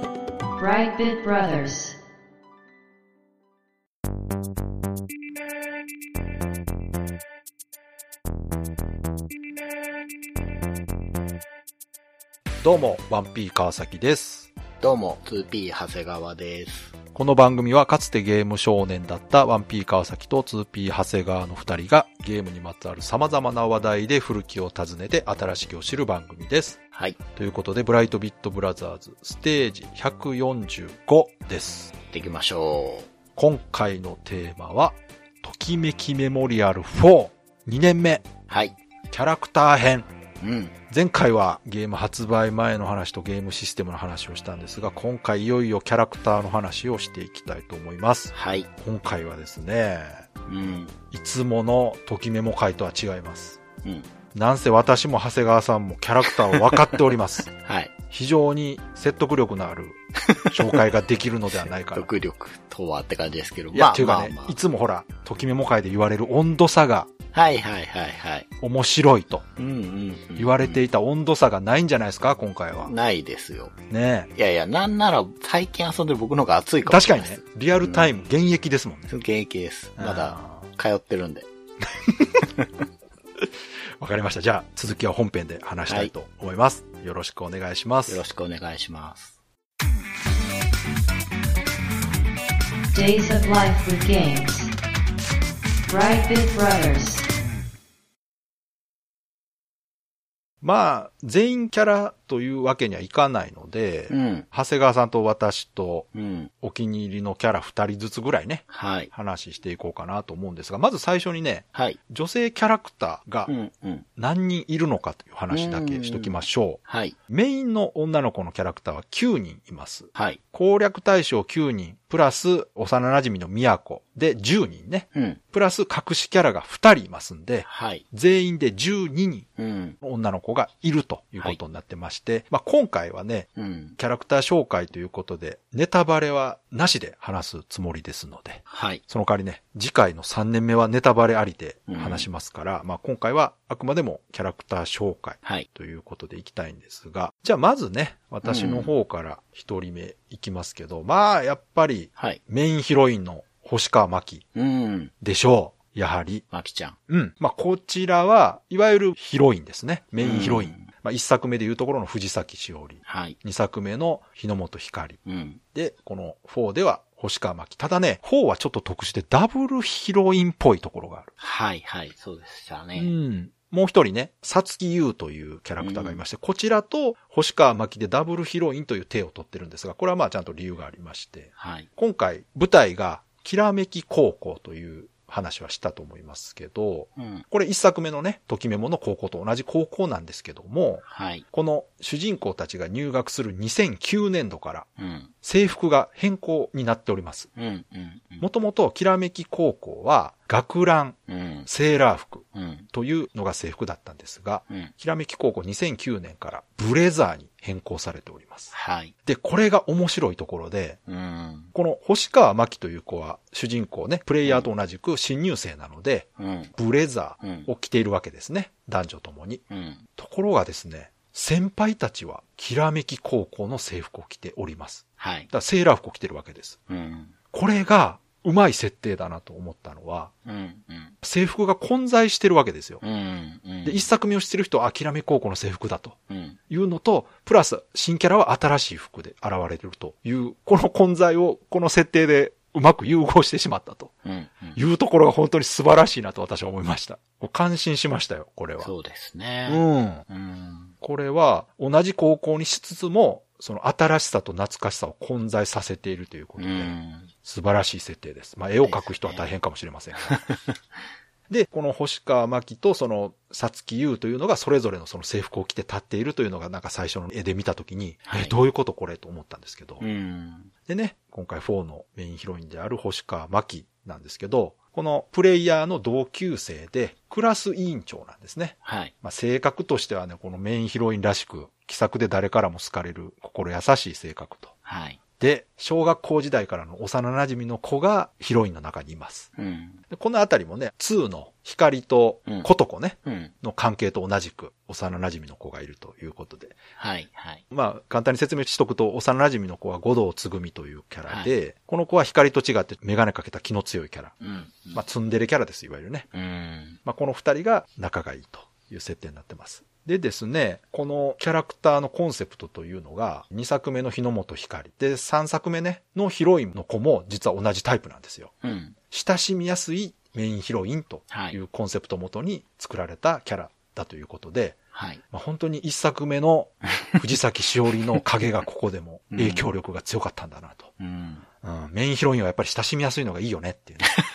Brightbit Brothers. どうも、1P 川崎です。どうも、2P 長谷川です。この番組はかつてゲーム少年だった 1P 川崎と 2P 長谷川の二人がゲームにまつわる様々な話題で古きを訪ねて新しきを知る番組です。はい、ということで、ブライトビットブラザーズステージ145です。行ってきましょう。今回のテーマは、ときめきメモリアル4、2年目、はい。キャラクター編。うん。前回はゲーム発売前の話とゲームシステムの話をしたんですが、今回いよいよキャラクターの話をしていきたいと思います。はい。今回はですね、うん。いつものときメモ会とは違います。うん。なんせ私も長谷川さんもキャラクターを分かっており ます。はい。非常に説得力のある紹介ができるのではない かな。独力とはって感じですけど。いや、まあというまかあね、まいつもほら、ときメモ会で言われる温度差があ。はいはいはいはい。面白いとうんうん、うん。言われていた温度差がないんじゃないですか、今回は。ないですよ。ねえ。いやいや、なんなら最近遊んでる僕の方が熱いかも確しれかなにいね、リアルタイム、現役ですもんね。にね。現役です。まだ、通ってるんで。うん。わかりました。じゃあ、続きは本編で話したいと思います。よろしくお願いします。よろしくお願いします。 Days of Life with Games. Brightbit Brothers. まあ、全員キャラというわけにはいかないので、うん。長谷川さんと私とうん。お気に入りのキャラ2人ずつぐらいね、はい。話していこうかなと思うんですが、まず最初にね、はい。女性キャラクターがうんうん。何人いるのかという話だけしときましょはい。う。メインの女の子のキャラクターは9人います。はい。攻略対象9人、プラス幼馴染の都で10人ね。うん。プラス隠しキャラが2人いますんで、はい。全員で12人うん。の女の子がいるということになってまして、まあ今回はね、うん。キャラクター紹介ということで、ネタバレはなしで話すつもりですので、はい。その代わりね、次回の3年目はネタバレありで話しますから、まあ今回はあくまでもキャラクター紹介はい。ということでいきたいんですが、じゃあまずね、私の方から一人目いきますけど、まあやっぱりはい。メインヒロインの星川真希うん。でしょう。やはり。まきちゃん。うん。まあこちらは、いわゆるヒロインですね。メインヒロイン。うんまあ一作目でいうところの藤崎しおり。はい。二作目の日の本光。うん。で、この4では星川真希。ただね、4はちょっと特殊でダブルヒロインっぽいところがある。はいはい、そうでしたうね。ん。もう一人ね、さつきゆうというキャラクターがいまして、こちらと星川真希でダブルヒロインという手を取ってるんですが、これはまあちゃんと理由がありまして、はい。今回舞台がきらめき高校という話はしたと思いますけど、うん。これ一作目のね、ときめもの高校と同じ高校なんですけども、はい。この主人公たちが入学する2009年度からうん。制服が変更になっております。うん。うん。もともときらめき高校は学ラン、うん。セーラー服うん。というのが制服だったんですが、うん。きらめき高校2009年からブレザーに変更されております。はい。で、これが面白いところで、うん。この星川真希という子は主人公ね、プレイヤーと同じく新入生なので、うん。ブレザうーん。を着ているわけですね。男女ともに。うん。ところがですね、先輩たちはきらめき高校の制服を着ております。はいだ。からセーラー服を着てるわけです。うん。これがうまい設定だなと思ったのは、うん。うん。制服が混在してるわけですよ。うん。うん。で、一作目を知ってる人は、あきらめ高校の制服だと。うん。いうのと、プラス新キャラは新しい服で現れてるという、この混在をこの設定でうまく融合してしまったとうん。いうところが本当に素晴らしいなと私は思いました。もう感心しましたよ、これは。そうですうね。ん。うん。これは同じ高校にしつつも、その新しさと懐かしさを混在させているというこうとで、ん。素晴らしい設定です。まあ、絵を描く人は大変かもしれませんが。 で、この星川真希とその、さつき優というのがそれぞれのその制服を着て立っているというのがなんか最初の絵で見たときに、はいえ、どういうことこれと思ったんですけど。うん。でね、今回4のメインヒロインである星川真希なんですけど、このプレイヤーの同級生で、クラス委員長なんですね。はい。まあ、性格としてはね、このメインヒロインらしく、気さくで誰からも好かれる心優しい性格と。はい。で、小学校時代からの幼馴染の子がヒロインの中にいます。うん。でこのあたりもね、2の光と琴子ね、うん。の関係と同じく幼馴染の子がいるということで。はい、はい。まあ、簡単に説明しとくと、幼馴染の子は五道つぐみというキャラで、この子は光と違ってメガネかけた気の強いキャラ。うん。まあ、ツンデレキャラです、いわゆるね。うん。まあ、この二人が仲がいいという設定になってます。でですね、このキャラクターのコンセプトというのが、2作目の日の本光。で、3作目ね、のヒロインの子も実は同じタイプなんですよ。うん。親しみやすいメインヒロインというコンセプトをもとに作られたキャラだということで、はい。まあ、本当に1作目の藤崎しおりの影がここでも影響力が強かったんだなと。うん。うん、メインヒロインはやっぱり親しみやすいのがいいよねっていうね。